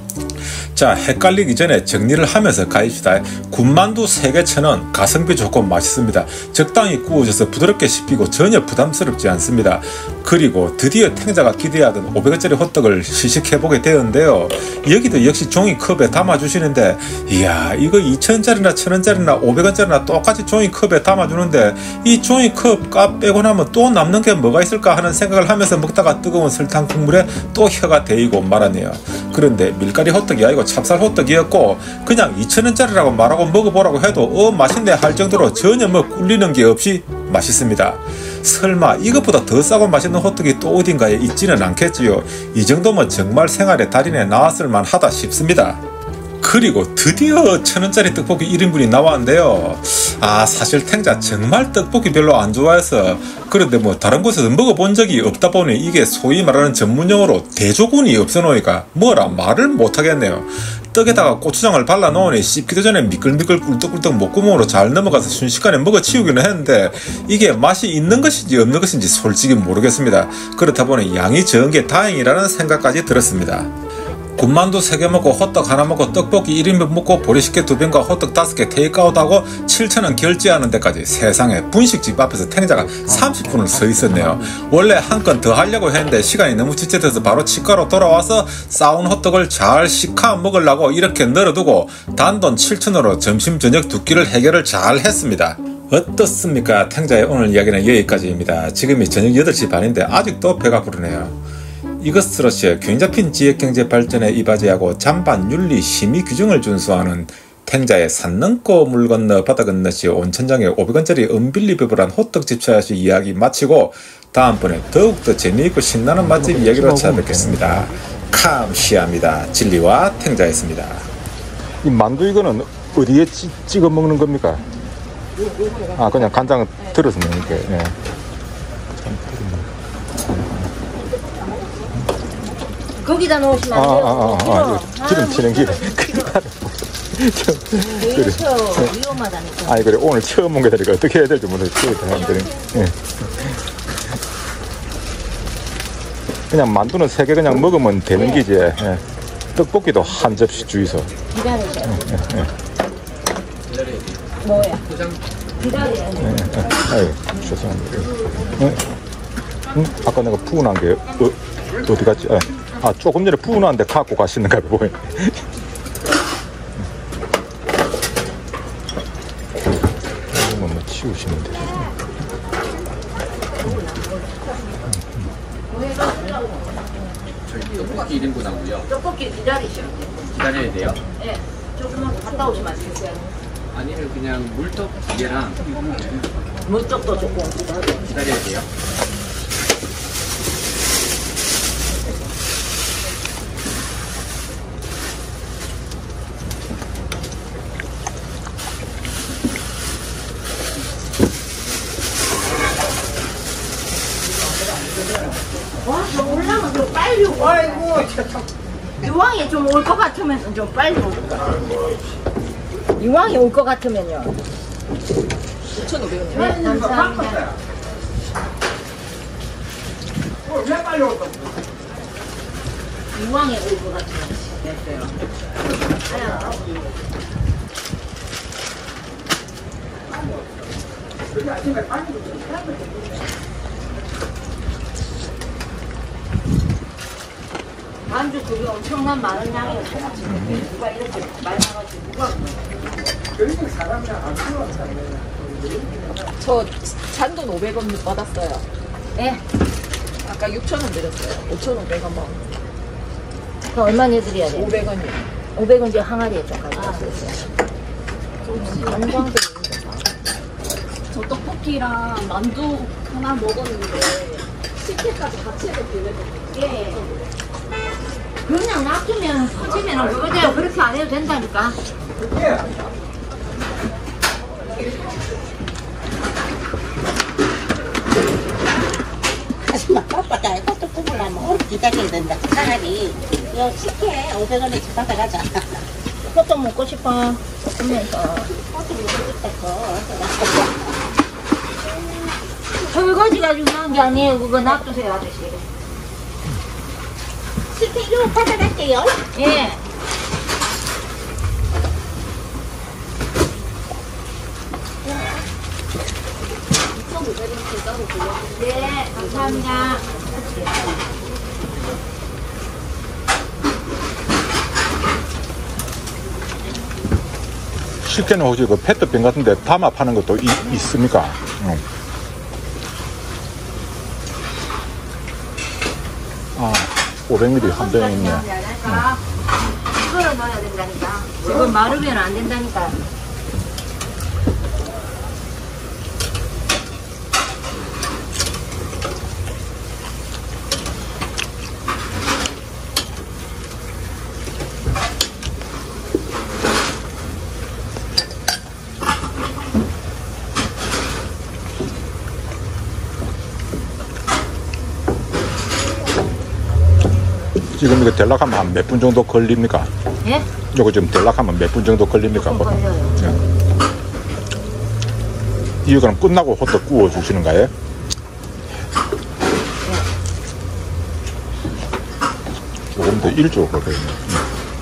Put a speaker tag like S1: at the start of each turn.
S1: 자 헷갈리기 전에 정리를 하면서 가입시다. 군만두 3개 천원. 가성비 좋고 맛있습니다. 적당히 구워져서 부드럽게 씹히고 전혀 부담스럽지 않습니다 그리고 드디어 탱자가 기대하던 500원짜리 호떡을 시식해보게 되었는데요. 여기도 역시 종이컵에 담아주시는데 이야 이거 2천원짜리나 천원짜리나 500원짜리나 똑같이 종이컵에 담아주는데 이 종이컵 값 빼고 나면 또 남는 게 뭐가 있을까 하는 생각을 하면서 먹다가 뜨거운 설탕 국물에 또 혀가 데이고 말았네요. 그런데 밀가리 호떡이 아니고 찹쌀 호떡이었고 그냥 2천원짜리라고 말하고 먹어보라고 해도 어 맛있네 할 정도로 전혀 뭐 꿀리는 게 없이 맛있습니다. 설마 이것보다 더 싸고 맛있는 호떡이 또 어딘가에 있지는 않겠지요. 이 정도면 정말 생활의 달인에 나왔을 만하다 싶습니다. 그리고 드디어 천원짜리 떡볶이 1인분이 나왔는데요. 아 사실 탱자 정말 떡볶이 별로 안 좋아해서 그런데 뭐 다른 곳에서 먹어본 적이 없다 보니 이게 소위 말하는 전문용어로 대조군이 없어 놓으니까 뭐라 말을 못하겠네요. 떡에다가 고추장을 발라 놓으니 씹기도 전에 미끌미끌 꿀떡꿀떡 목구멍으로 잘 넘어가서 순식간에 먹어 치우기는 했는데 이게 맛이 있는 것인지 없는 것인지 솔직히 모르겠습니다. 그렇다 보니 양이 적은 게 다행이라는 생각까지 들었습니다. 군만두 3개 먹고 호떡 하나 먹고 떡볶이 1인분 먹고 보리식혜 2병과 호떡 5개 테이크아웃하고 7천원 결제하는 데까지 세상에 분식집 앞에서 탱자가 30분을 서 있었네요. 원래 한 건 더 하려고 했는데 시간이 너무 지체돼서 바로 치과로 돌아와서 싸운 호떡을 잘 식하 먹으려고 이렇게 널어두고 단돈 7천원으로 점심 저녁 두 끼를 해결을 잘 했습니다. 어떻습니까? 탱자의 오늘 이야기는 여기까지입니다. 지금이 저녁 8시 반인데 아직도 배가 부르네요. 이것으로서 균 잡힌 지역경제 발전에 이바지하고 잔반 윤리 심의 규정을 준수하는 탱자의 산 넘고 물 건너 바다 건너시 온천장에 500원짜리 은빌리 배불한 호떡 집차시 이야기 마치고 다음번에 더욱더 재미있고 신나는 맛집 이야기로 찾아뵙겠습니다. 감시합니다. 진리와 탱자였습니다.
S2: 이 만두 이거는 어디에 찌, 찍어 먹는 겁니까? 아 그냥 간장 들어서 먹는 게. 예.
S3: 거기다 놓으시면
S2: 아,
S3: 안
S2: 아,
S3: 돼요.
S2: 아, 아, 이거 기름 튀는 길에.
S3: 그렇죠. 위험하다니까.
S2: 아니 그래 오늘 처음 온 거니까 어떻게 해야 될지 모르겠어요 사람들이. 예. 그냥 만두는 세 개 그냥 먹으면 되는 기지. 예. 떡볶이도 한 접시 주이소.
S3: 기다리세요. 뭐야? 기다려야 돼.
S2: 아유, 죄송합니다. 응? 응? 아까 내가 푸근한 게 어, 어디 갔지? 아, 아, 조금 전에 푸근한데 갖고 가시는가 봐 보여. 이거 뭐 치우시면 돼.
S4: 떡볶이 1인분 하고요.
S3: 떡볶이 기다리셔야 돼.
S4: 기다려야 돼요.
S3: 예. 조금만 갔다 오시면 안 되세요.
S4: 아니면 그냥 물떡 두 개랑
S3: 물떡도 조금 기다려.
S4: 기다려야 돼요.
S3: 와, 저 올라면 좀 빨리 오고. 아이고, 이왕에 좀 올 것 같으면 좀 빨리 올 것 같아요. 이왕에 올 것 같으면요. 5,500원. 네, 감사합니다. 이왕에 올 것 같으면 됐어요. 만주 그게 엄청난 많은 양이었어요. 누가 이렇게 말 나가지고 누가
S5: 저 잔돈 500원 받았어요.
S3: 예.
S5: 아까 6,000원 드렸어요. 5,500원.
S3: 그 얼마 내드려야 돼?
S5: 500원이요.
S3: 500원 이제 항아리에 좀 가져왔어요. 관광도
S5: 저 떡볶이랑 만두 하나 먹었는데 식혜까지 같이 해서 드려요.
S3: 예. 그냥 놔두면 퍼지면 그거대로 그렇게 안 해도 된다니까.
S6: 아줌마 바빠다 이것도 뽑으려면 오래 기다려야 된다 차라리 이거 쉽게 500원에 받아가자
S3: 호떡 먹고 싶어. 그러면서.
S6: 그것도 먹고 싶다고
S3: 설거지가 중요한 게 아니에요. 그거 놔두세요, 아저씨.
S6: 이거 받아갈게요
S3: 예. 네, 감사합니다.
S2: 식혜는 혹시 그 페트병 같은데 담아 파는 것도 이- 있습니까? 응. 500ml 한병 있네.
S3: 이거를 넣어야 된다니까. 이걸 마르면 안 된다니까.
S2: 지금 이거 대락하면 한 몇 분 정도 걸립니까?
S3: 예?
S2: 이거 지금 대락하면 몇 분 정도 걸립니까?
S3: 걸려요.
S2: 예. 이거 그럼 끝나고 호떡 구워 주시는 거예요? 조금 더 일찍 걸거든요.